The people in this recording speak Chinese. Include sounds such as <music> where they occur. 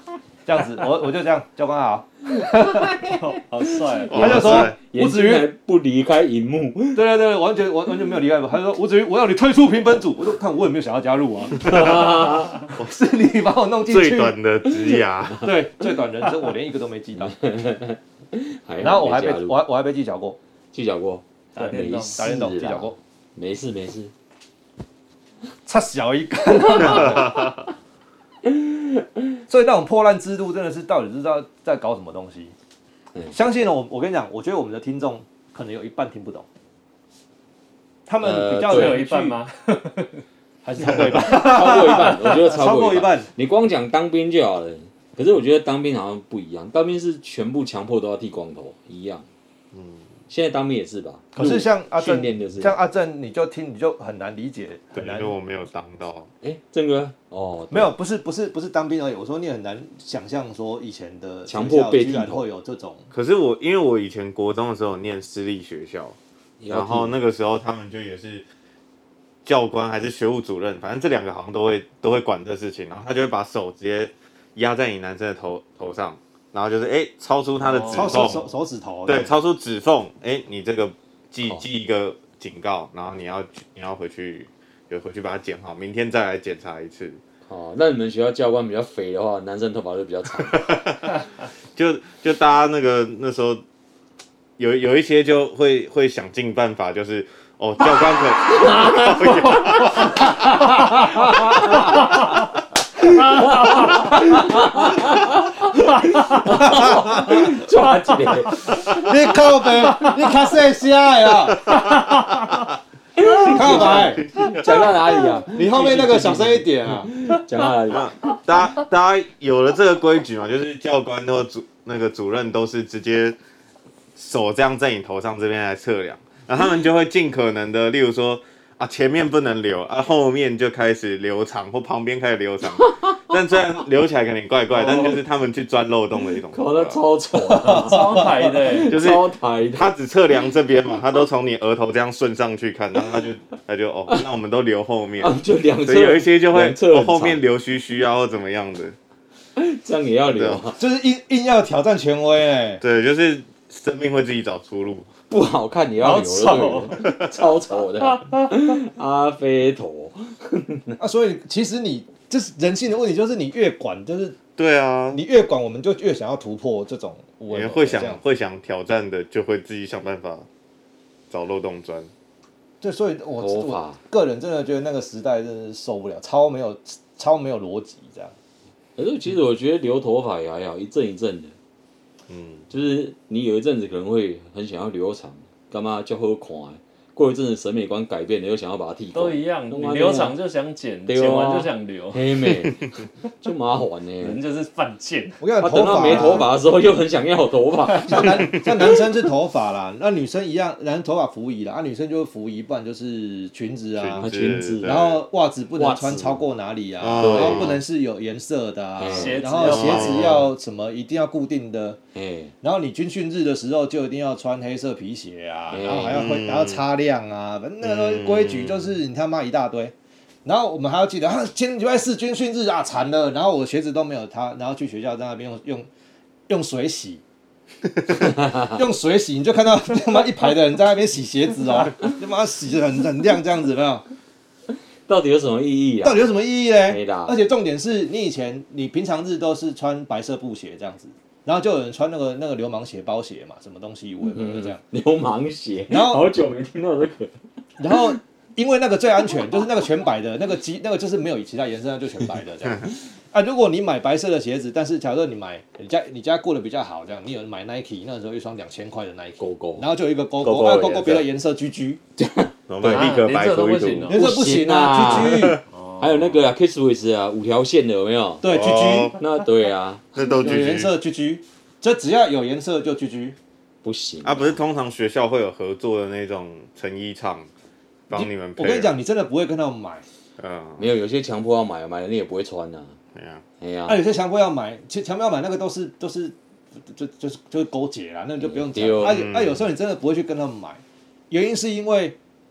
这样子，我我就这样，教官 <laughs> 好，好帅、哦！ <laughs> 他哇就塞说吴眼子睛还瑜，不离开荧幕，对对对，完全完完全没有理解我，他就说吴子瑜，我要你退出评分组，我就看我也没有想要加 <laughs> 入啊，是你把我弄进去最，短的职 <laughs> 涯，对，最短人生我连一个都没记到，还然后我还被加入我还我还被记缴过，记脚过，打电没动事啊打电动记啦缴过，没事没事，差小一个。 <laughs> 所以那种破烂制度真的是到底是在在搞什么东西？嗯相信呢，我我跟你讲，我觉得我们的听众可能有一半听不懂，他们比较呃只对有有一 <laughs> 半？吗？还是超过一半？超过一半，我觉得超呃超过过一半。你光讲当兵就好了，可是我觉得当兵好像不一样，当兵是全部强迫都要剃光头一样。嗯，现在当兵也是吧？可是像阿训正练就是，像阿正，你就听你就很难理解，对，很因难为我没有当到，哎，郑哥，哦，没有不是不是不是当兵而已。我说你很难想象说以前的强迫被学校居然剃头会有这种可是我因为我以前国中的时候有念私立学校，也要剃，然后那个时候他们就也是教官还是学务主任，反正这两个好像都会都会管这事情，然后他就会把手直接压在你男生的头头上，然后就是哎、超出他的指哦超手缝，手手指头对，超出指缝，哎、你这个记哦记一个警告，然后你要去你要回去有回去把它剪好，明天再来检查一次。哦，那你们学校教官比较肥的话，男生头发就比较 <laughs> 长。就就大家那个那时候有有一些就会会想尽办法，就是哦教官可抓起来， <laughs> 你靠北，你卡塞瞎呀！ <laughs> 靠北，讲到哪里啊？你后面那个小声一点啊！讲到哪里？啊大家大家有了这个规矩嘛，就是教官或主那个主任都是直接手这样在你头上这边来测量，然后他们就会尽可能的，例如说。啊，前面不能留，啊，后面就开始留长，或旁边开始留长，但虽然留起来可能怪怪，但就是他们去钻漏洞的一种方搞得法。超丑，啊超台的欸、就是超台的。他只测量这边嘛，他都从你额头这样顺上去看，然后他就 <laughs> 他就哦，那我们都留后面，啊，就两侧所以有一些就会两侧哦很后面长留须须啊或怎么样的，这样也要留对啊，就是硬硬要挑战权威哎，对，就是生命会自己找出路。不好看也要留，对不对超丑的阿飞头。啊，所以其实你这是人性的问题，就是你越管，就是对啊，你越管，我们就越想要突破这种无为也而为会这样想会想挑战的，就会自己想办法找漏洞钻。对，所以我头发我个人真的觉得那个时代真的是受不了，超没有超没有逻辑这样。可是其实我觉得留头发也还好，一阵一阵的，嗯，就是你有一阵子可能会很想要留长，干嘛叫好看的？过一阵子审美观改变了，又想要把它剃光，都一样，干你嘛留这长就想剪，对啊剪完就想留，黑美 <laughs> 就麻烦人呢。就是犯贱。我跟你他讲，等头发到啊没头，发的时候，又很想要有头发。像男像男生是头发啦，那女生一样，男生头发服仪啦，啊女生就是服仪，不然就是裙子啊，子裙子对然后袜子不袜能子穿超过哪里啊，对然后不能是有颜色的啊嗯，鞋子然后要鞋换子要什么一定要固定的，哎，然后你军训日的时候就一定要穿黑色皮鞋啊，嗯然后还要会还要擦亮啊，反正那个规矩就是你他妈一大堆。然后我们还要记得，啊，今天礼拜四军训日啊，惨了，然后我鞋子都没有擦，然后去学校在那边用用用水洗， <laughs> 用水洗，你就看到他妈一排的人在那边洗鞋子哦，他妈洗的很很亮这样子，有没有？到底有什么意义啊 <laughs> 到？底有什么意义嘞？没啦而且重点是你以前你平常日都是穿白色布鞋这样子，然后就有人穿那个那个流氓鞋、包鞋嘛，什么东西我也嗯没有这样。流氓鞋，然后好久没听到这个，然后因为那个最 <laughs> 安全，就是那个全白的，那个基那个就是没有其他颜色，那就全白的 <laughs> 这样。啊，如果你买白色的鞋子，但是假设你买你家你家过得比较好，这样你有买 Nike，那时候一双两千块的 Nike，狗狗然后就有一个勾哦勾勾，勾啊的勾颜勾色别的颜色居居，然后啊立刻白涂一涂。颜色不行啊，哦不行居居，还有那个啊，Kiss with 啊，五条线的有没有？对居哦居，那对啊，那都有颜狙色居居，这只要有颜色就居居。不行啊，不是通常学校会有合作的那种成衣厂帮你们配。我跟你，讲，你真的不会跟他们买。嗯，没有，有些强迫要买，买了你也不会穿啊。对啊，哎呀、啊，有些强迫要买，其实强迫要买那个都是都是就就是就是勾结啦，那就不用讲对。哦啊嗯有啊，有时候你真的不会去跟他们买，原因是因为